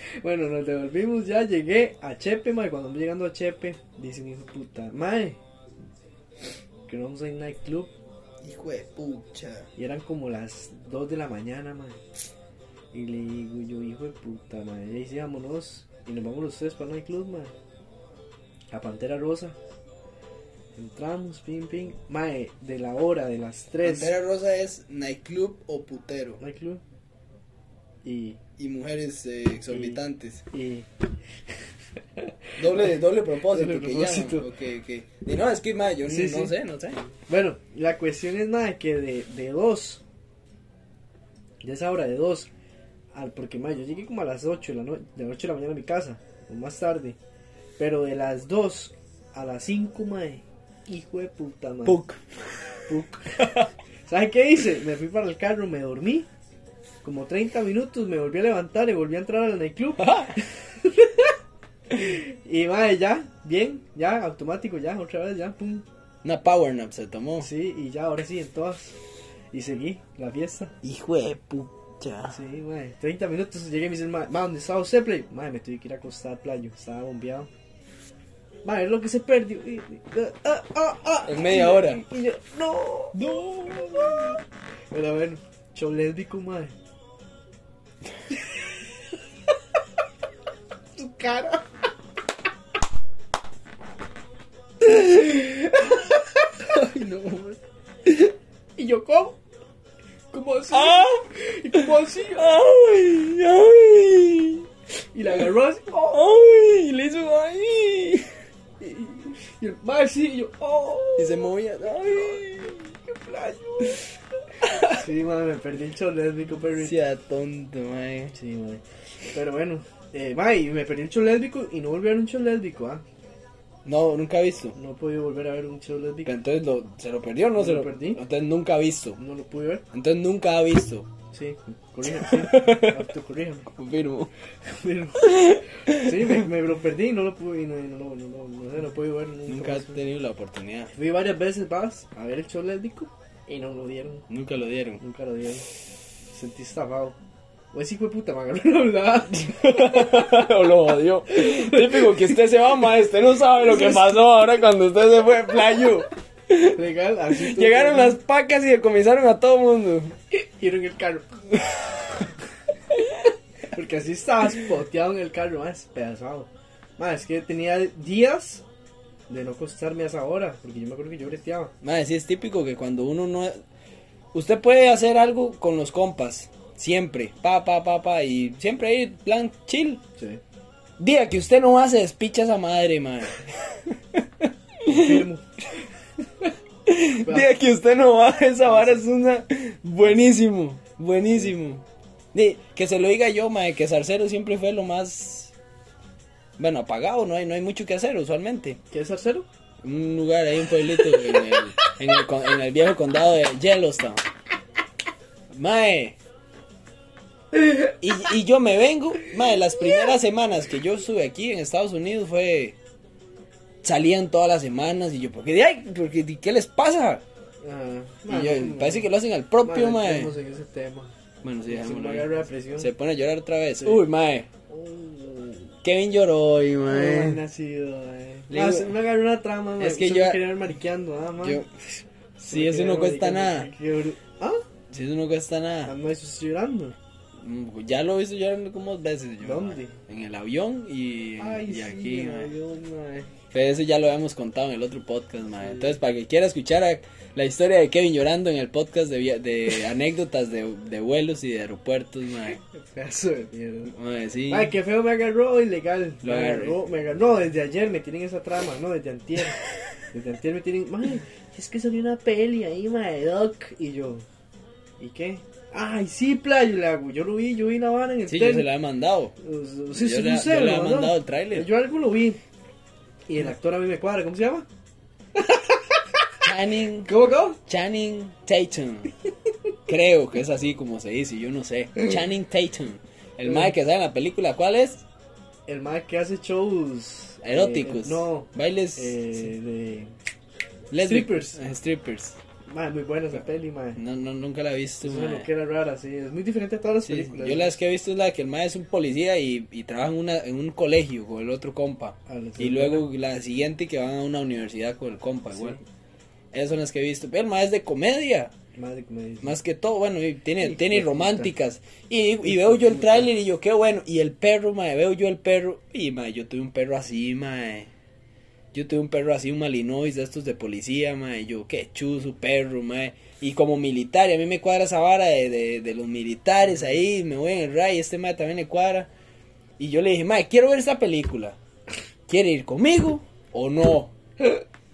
Bueno, nos devolvimos ya, llegué a Chepe, madre. Cuando vamos llegando a Chepe, dice un hijo de puta, madre, que no vamos a ir a nightclub. Hijo de pucha. Y eran como las 2 de la mañana, madre. Y le digo yo, hijo de puta, madre. Y ahí sí, vámonos. Y nos vamos los tres para el nightclub, madre. La Pantera Rosa. Entramos, ping, ping. Madre, de la hora, de las 3. Rosa es nightclub o putero. Nightclub. Y, Y mujeres eh, exorbitantes. y Doble, doble propósito, Doble que propósito. llaman, okay, okay. Y no, es que ma, yo Sí, no, sí. sé, no sé. Bueno, la cuestión es nada que de, de dos, de esa hora de dos, al, porque más yo llegué como a las 8 de la, no- de las ocho de la mañana a mi casa, o más tarde, pero de las 2 a las 5, mae, hijo de puta, mae. Puc. Puc. ¿Sabes qué hice? Me fui para el carro, me dormí, como 30 minutos, me volví a levantar y volví a entrar al nightclub. y mae, ya, bien, ya, automático, ya, otra vez, ya, pum, Una power nap se tomó. Sí, y ya, ahora sí, entonces. Y seguí la fiesta. Hijo de pucha. Ah, Sí, mae, 30 minutos llegué y me dicen, mae, mae, ¿dónde estaba usted, play? Mae, me tuve que ir a acostar, playo, estaba bombeado. Mae, es lo que se perdió. Y- y- ah, ah, ah. En media Y- hora. Y, y yo, no, no. Pero bueno, show lésbico, mae. tu cara. Ay, no, mae. Y yo, ¿cómo? ¿Cómo así? Ah, ¿Y cómo así? ¡Ay! ¡Ay! Y la agarró así. ¡oh! ¡Ay! Le hizo ¡Ay! Y el mae, sí, y yo, ¡oh! Y se movía. ¡Ay! ¡Qué playo! Sí, madre, me perdí el show lésbico, perrito. Sí, Sea tonto, mae. madre. Pero bueno, eh, mae, y me perdí el show lésbico y no volví a ver un show lésbico, ¿ah? No, nunca ha visto. No pude volver a ver un show lésbico. Entonces lo, se lo perdió, no Me se lo lo perdí. Entonces nunca ha visto. No lo pude ver. Entonces nunca ha visto. Sí, corríjame, sí. Autocorríjame. Confirmo. Pero- Sí, me, me lo perdí y no lo pude, y no, no, no, no, no, sé, no pude ver. Nunca ha más. tenido la oportunidad. Fui varias veces más a ver el show lésbico y no lo dieron. Nunca lo dieron. Nunca lo dieron. Sentí estafado. O ese hijo de puta me agarró la hablada. o lo odió. Típico que usted se va, mae. Usted no sabe lo que pasó ahora cuando usted se fue, playo. Legal, así. todo. Llegaron las pacas y decomisaron a todo mundo. Dieron el carro. Porque así estabas poteado en el carro, más despedazado. Más, es que tenía días de no acostarme a esa hora. Porque yo me acuerdo que yo breteaba. Madre, sí es típico que cuando uno no... Usted puede hacer algo con los compas, siempre, pa, pa, pa, pa, y siempre hay plan chill. Sí. Día que usted no hace despicha esa madre, madre. Confirmo. Día que usted no va, esa vara es una... Buenísimo, buenísimo. Di, que se lo diga yo, madre, que Sarcero siempre fue lo más... Bueno, apagado, no hay, no hay mucho que hacer usualmente. ¿Quieres ser cero? Un lugar, hay un pueblito en el, en el con- en el viejo condado de Yellowstone. Mae. Y, y yo me vengo, mae, las primeras semanas que yo estuve aquí en Estados Unidos fue... Salían todas las semanas y yo, porque de ahí, porque de- ¿qué les pasa? Ah, Y ma, yo, no, parece que ma. lo hacen al propio, Ma, no mae. entremos en ese tema. Bueno, sí, Se me dejémoslo ahí. agarra la presión. Uh. Se pone a llorar otra vez. Sí. Uy, mae. Kevin lloró hoy, Ay, mae. nacido, eh. Le Ah, digo- se me agarró una trama, Es ma, que yo yo- me quería ir mariqueando, ah, ma. Yo, Me si quería eso ir no cuesta mariqueando, nada, qué- qué bru- ¿Ah? si eso no cuesta nada. Ah, no, eso estoy llorando. Mm, Ya lo he visto llorar como dos veces. Yo, ¿Dónde? ma. En el avión y, Ay, y sí, aquí. ma. ay, Dios, ma. Pero eso ya lo habíamos contado en el otro podcast. ma. Entonces, para que quiera escuchar a- la historia de Kevin llorando en el podcast de, via- de anécdotas de, de vuelos y de aeropuertos, ma. Qué pedazo de mierda. Ma, sí. Ay, qué feo me agarró, ilegal. Lo me agarré. agarró, me agarró. No, desde ayer me tienen esa trama, no, desde antier. desde antier me tienen. Mae, es que salió una peli ahí, mae, Doc. Y yo, ¿y qué? Ay, sí, playo, le hago. Yo lo vi, yo vi la vara en el Sí, yo tele. se la he mandado. Uh, Sí, Yo sí, le- yo sé, yo le lo he mandó. mandado el tráiler. Yo algo lo vi. Y el actor a mí me cuadra, ¿cómo se llama? Channing, ¿Cómo, cómo? Channing Tatum. Creo que es así como se dice, yo no sé. Channing Tatum. Eh. El mae que sale en la película, ¿cuál es? El mae que hace shows eh, Eróticos. no, Bailes. eh, de. lésbicos. strippers. Eh, Strippers. Mae, muy buena esa peli, mae. No, no, nunca la he visto, Es mae. una loquera rara, sí. Es muy diferente a todas las Sí, películas. yo las que he visto es la que el mae es un policía y, y trabaja en, una, en un colegio con el otro compa. Ah, la Y segunda. luego la siguiente que van a una universidad con el compa, Sí. igual. Esas son las que he visto. Pero el mae es de comedia, Más de comedia. más que todo. Bueno, y tiene, Hijo tiene de puta. románticas. Y, y Hijo veo de yo el puta. tráiler y yo, qué bueno. Y el perro, mae, veo yo el perro. Y mae, yo tuve un perro así, mae. Yo tuve un perro así, un malinois de estos de policía, mae. Yo, qué chuzo, perro, mae. Y como militar, y a mí me cuadra esa vara de, de, de los militares ahí. Me voy en el ray, este mae también le cuadra. Y yo le dije, mae, quiero ver esta película. ¿Quiere ir conmigo o no?